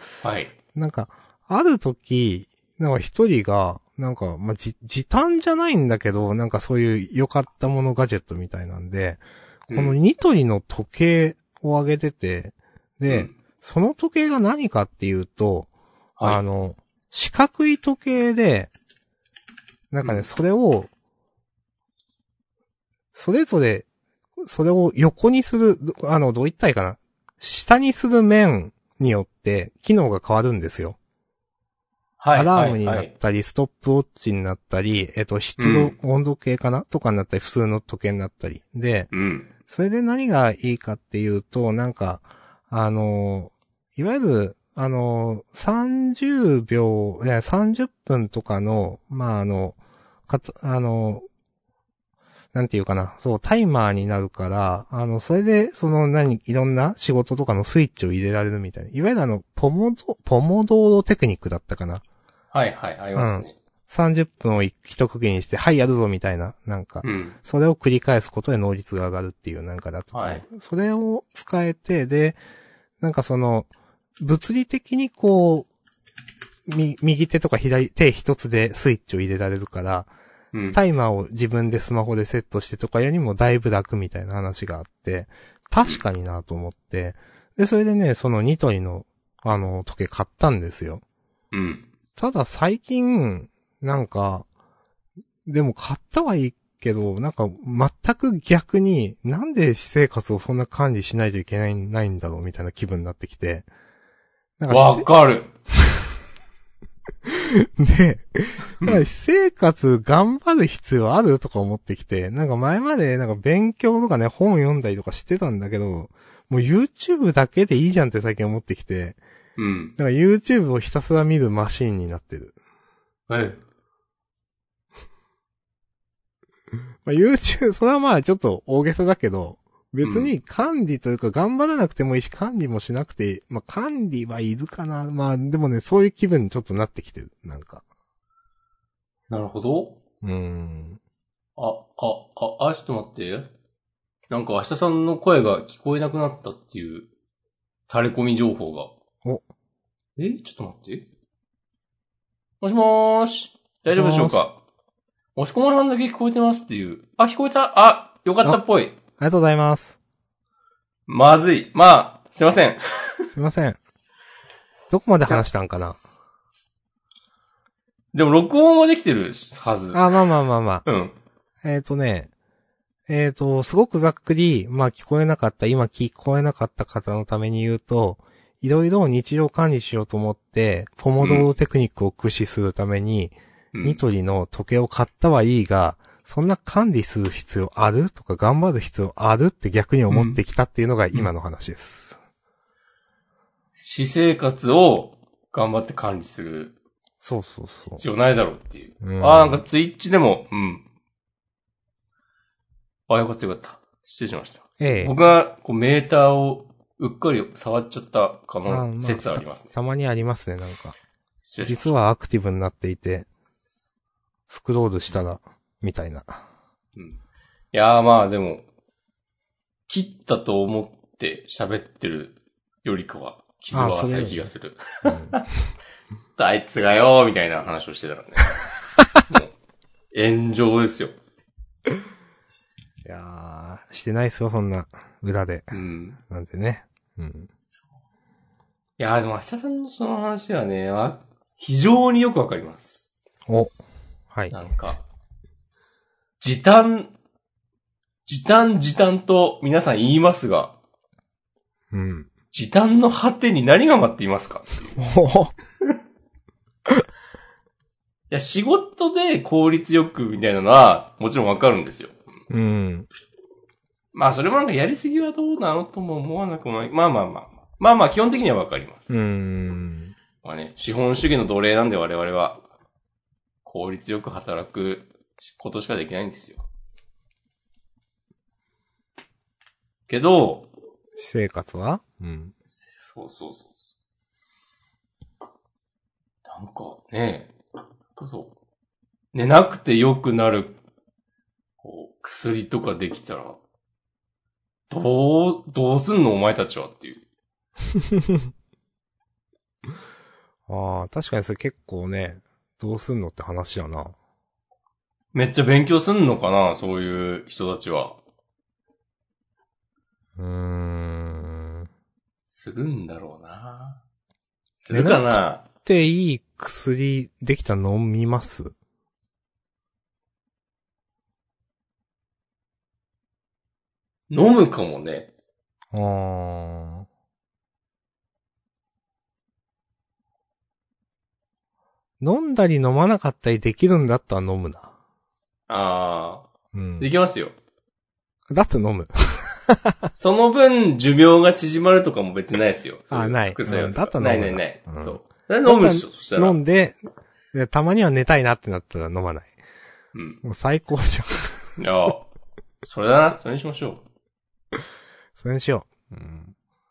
はい。なんか、ある時、なんか一人が、なんか、まあ、じ、時短じゃないんだけど、なんかそういう良かったものガジェットみたいなんで、このニトリの時計をあげてて、で、うんその時計が何かっていうと、はいあの、四角い時計で、なんかうね、んそれを、それぞれ、それを横にする、どあの、どう言ったらいいかな。下にする面によって、機能が変わるんですよ。はい。アラームにはいなはっいたり、ストップウォッチになったり、えっと、湿度、温度計かなとかになったり、普通の時計になったり。で、うん。それで何がいいかっていうと、なんか、あの、いわゆる、あの、30秒、いや30分とかの、まあ、あの、かた、あの、なんていうかな、そう、タイマーになるから、あの、それで、その、何、いろんな仕事とかのスイッチを入れられるみたいな。いわゆるあの、ポモド、ポモドーロテクニックだったかな。はいはい、ありますね。 30分を一一区切りにして、はい、やるぞ、みたいな、なんか。うん。それを繰り返すことで能率が上がるっていうなんかだったと思うはいそれを使えて、で、なんかその、物理的にこう、み、右手とか左手一つでスイッチを入れられるから、うん。タイマーを自分でスマホでセットしてとかよりもだいぶ楽みたいな話があって、確かになと思って、で、それでね、そのニトリの、あの、時計買ったんですよ。うん。ただ最近、なんか、でも買ったはいいけど、なんか全く逆に、なんで私生活をそんな管理しないといけないないんだろうみたいな気分になってきて。なんかわかる。私生 で、なんか私生活頑張る必要あるとか思ってきて、なんか前までなんか勉強とかね、本読んだりとかしてたんだけど、もう YouTube だけでいいじゃんって最近思ってきて、うん。なんか YouTube をひたすら見るマシーンになってる。はい。まあ、YouTube、それはまあちょっと大げさだけど、別に管理というか頑張らなくてもいいし、管理もしなくていい。まあ管理はいるかな。まあでもね、そういう気分にちょっとなってきてる。なんか。なるほど。うーん。あ、あ、あ、あ、ちょっと待って。なんか明日さんの声が聞こえなくなったっていう、垂れ込み情報が。お。えちょっと待って。もしもーし。大丈夫でしょうか押し込まさんだけ聞こえてますっていう。あ、聞こえたあ、よかったっぽい。ありがとうございます。まずい。まあ、すいません。すいません。どこまで話したんかなでも録音はできてるはず。あ、まあまあまあまうん。あ。えっ、とね、えっ、と、すごくざっくり、まあ聞こえなかった、今聞こえなかった方のために言うと、いろいろ日常管理しようと思って、ポモドーロテクニックを駆使するために、うんニトリの時計を買ったはいいが、そんな管理する必要あるとか頑張る必要あるって逆に思ってきたっていうのが今の話です。私生活を頑張って管理するそうそうそう。必要ないだろうっていう。うんああ、なんかツイッチでも、うん。あ、よかったよかった。失礼しました。ええ僕がこうメーターをうっかり触っちゃったかあまもあ説ありますね。たまにありますね、なんか。失礼しました。実はアクティブになっていて、スクロールしたら、みたいな。うん、いやーまあでも、切ったと思って喋ってるよりかは、傷はあそれ浅よりい気がする。 うんあいつがよーみたいな話をして たからね。もう炎上ですよ。いやー、してないっすよ、そんな、裏で。うん。なんてね。うん。いやーでも明日さんのその話はね、わ非常によくわかります。お。はい。なんか、時短、時短時短と皆さん言いますが、うん。 時短の果てに何が待っていますかおいや、仕事で効率よくみたいなのは、もちろんわかるんですよ。うん。まあ、それもなんかやりすぎはどうなのとも思わなくもない。まあまあまあ。まあまあ、基本的にはわかります。うん。まあね、資本主義の奴隷なんで我々は、効率よく働くことしかできないんですよ。けど、私生活はうん。そうそうそうそう。なんかね、そう。寝なくて良くなる、こう、薬とかできたら、どう、どうすんのお前たちはっていう。ああ、確かにそれ結構ね、どうすんのって話やな。めっちゃ勉強すんのかなそういう人たちは。うーん。するんだろうな。するかなっていい薬できたの飲みます飲むかもね。あー飲んだり飲まなかったりできるんだったら飲むな。ああ。うんで。きますよ。だって飲む。その分、寿命が縮まるとかも別にないですよ。あない副作用とかうんだったらな飲いむなないない。うんそう。それ飲むでしょ、そしたら。飲んで、でたまには寝たいなってなったら飲まない。うん。もう最高じゃん。いや、それだな。それにしましょそれにしよう。うん。